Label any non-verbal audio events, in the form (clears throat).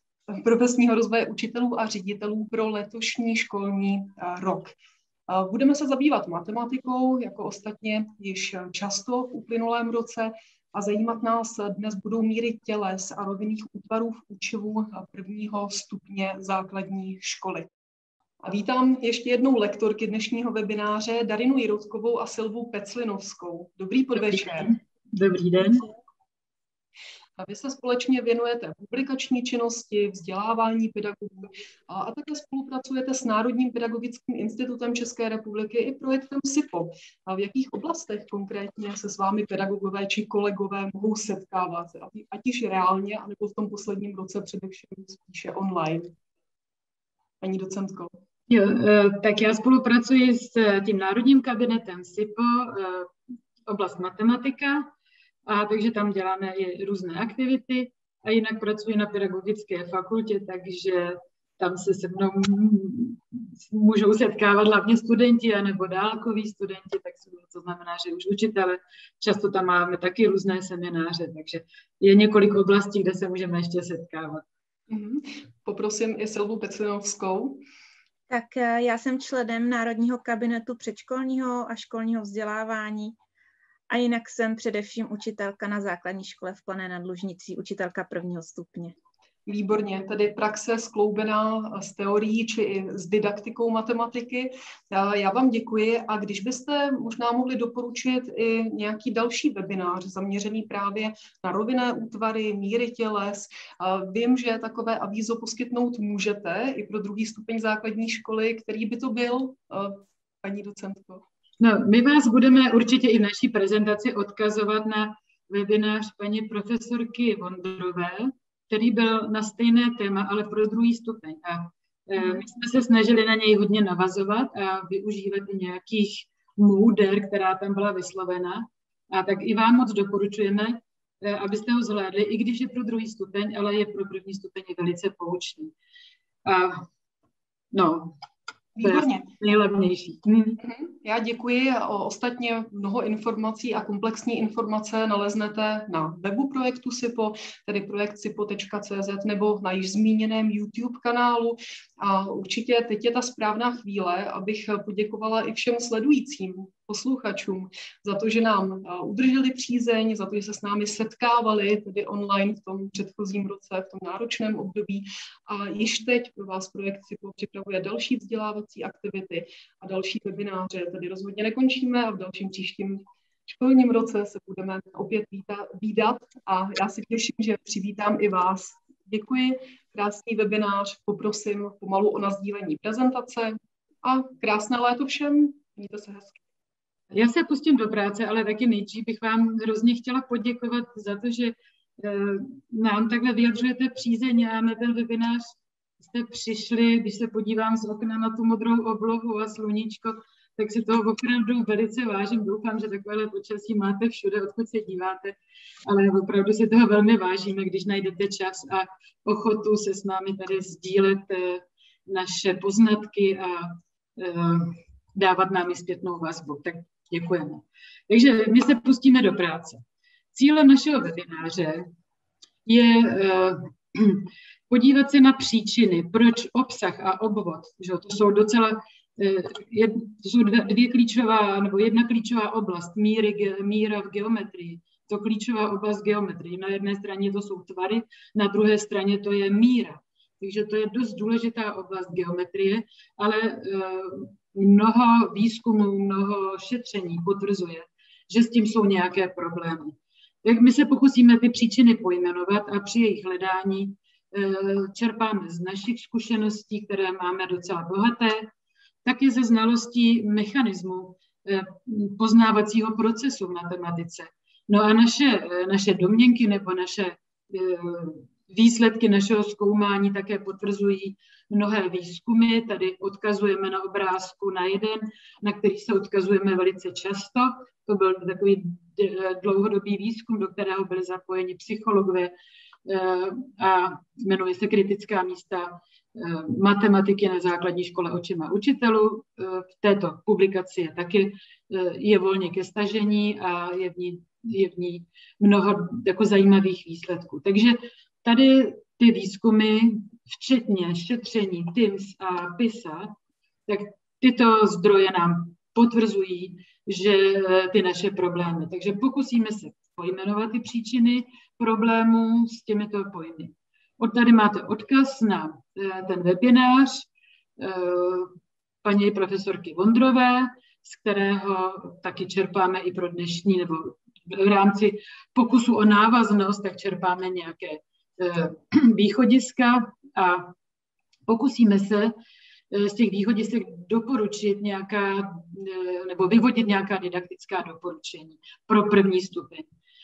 profesního rozvoje učitelů a ředitelů pro letošní školní rok. Budeme se zabývat matematikou, jako ostatně již často v uplynulém roce, a zajímat nás dnes budou míry těles a rovinných útvarů v učivu prvního stupně základní školy. A vítám ještě jednou lektorky dnešního webináře Darinu Jirotkovou a Silvu Peclinovskou. Dobrý podvečer. Dobrý den. A vy se společně věnujete publikační činnosti, vzdělávání pedagogů a, a také spolupracujete s Národním pedagogickým institutem České republiky i projektem SIPO. A v jakých oblastech konkrétně se s vámi pedagogové či kolegové mohou setkávat, ať již reálně, anebo v tom posledním roce především spíše online? Paní docentko. Jo, e, tak já spolupracuji s e, tím národním kabinetem SIPO, e, oblast matematika, a takže tam děláme i různé aktivity a jinak pracuji na pedagogické fakultě, takže tam se se mnou můžou setkávat hlavně studenti nebo dálkoví studenti, tak to znamená, že už učitele, často tam máme taky různé semináře, takže je několik oblastí, kde se můžeme ještě setkávat. Mm-hmm. Poprosím i Silvu Peclinovskou. Tak eh, já jsem členem Národního kabinetu předškolního a školního vzdělávání a jinak jsem především učitelka na základní škole v Plané nad Lužnicí, učitelka prvního stupně. Výborně, tedy praxe skloubená s teorií či i s didaktikou matematiky. Já vám děkuji a když byste možná mohli doporučit i nějaký další webinář zaměřený právě na rovinné útvary, míry těles. Vím, že takové avízo poskytnout můžete i pro druhý stupeň základní školy. Který by to byl, paní docentko? No, my vás budeme určitě i v naší prezentaci odkazovat na webinář paní profesorky Vondrové, který byl na stejné téma, ale pro druhý stupeň. A e, my jsme se snažili na něj hodně navazovat a využívat nějakých můder, která tam byla vyslovena. A tak i vám moc doporučujeme, e, abyste ho zhlédli, i když je pro druhý stupeň, ale je pro první stupeň velice poučný. A, no, Výborně. Nejlevnější. Mhm. Já děkuji. Ostatně mnoho informací a komplexní informace naleznete na webu projektu SIPO, tedy projekt sipo.cz nebo na již zmíněném YouTube kanálu. A určitě teď je ta správná chvíle, abych poděkovala i všem sledujícím posluchačům za to, že nám udrželi přízeň, za to, že se s námi setkávali tedy online v tom předchozím roce, v tom náročném období. A již teď pro vás projekt CIPO připravuje další vzdělávací aktivity a další webináře. Tedy rozhodně nekončíme a v dalším příštím školním roce se budeme opět výdat a já si těším, že přivítám i vás. Děkuji, krásný webinář, poprosím pomalu o nazdílení prezentace a krásné léto všem, mějte se hezky. Já se pustím do práce, ale taky nejdřív bych vám hrozně chtěla poděkovat za to, že eh, nám takhle vyjadřujete přízeň a na ten webinář jste přišli, když se podívám z okna na tu modrou oblohu a sluníčko, tak si toho opravdu velice vážím. Doufám, že takovéhle počasí máte všude, odkud se díváte, ale opravdu si toho velmi vážíme, když najdete čas a ochotu se s námi tady sdílet eh, naše poznatky a eh, dávat nám i zpětnou vazbu. Tak Děkujeme. Takže my se pustíme do práce. Cílem našeho webináře je uh, (clears throat) podívat se na příčiny, proč obsah a obvod, že to jsou docela jed, to jsou dvě klíčová, nebo jedna klíčová oblast, míry, ge, míra v geometrii, to klíčová oblast geometrie. Na jedné straně to jsou tvary, na druhé straně to je míra. Takže to je dost důležitá oblast geometrie, ale uh, mnoho výzkumů, mnoho šetření potvrzuje, že s tím jsou nějaké problémy. Tak my se pokusíme ty příčiny pojmenovat a při jejich hledání eh, čerpáme z našich zkušeností, které máme docela bohaté, taky ze znalostí mechanismu eh, poznávacího procesu v matematice. No a naše, eh, naše domněnky nebo naše výsledky našeho zkoumání také potvrzují mnohé výzkumy. Tady odkazujeme na obrázku na jeden, na který se odkazujeme velice často. To byl takový dlouhodobý výzkum, do kterého byli zapojeni psychologové, a jmenuje se Kritická místa matematiky na základní škole očima učitelů. V této publikaci je taky je volně ke stažení a je v ní, je v ní mnoho jako zajímavých výsledků. Takže tady ty výzkumy, včetně šetření TIMS a PISA, tak tyto zdroje nám potvrzují, že ty naše problémy. Takže pokusíme se pojmenovat ty příčiny problémů s těmito pojmy. Od tady máte odkaz na eh, ten webinář eh, paní profesorky Vondrové, z kterého taky čerpáme i pro dnešní, nebo v rámci pokusu o návaznost, tak čerpáme nějaké eh, (clears throat) východiska a pokusíme se z těch východisek doporučit nějaká, nebo vyvodit nějaká didaktická doporučení pro první stupeň.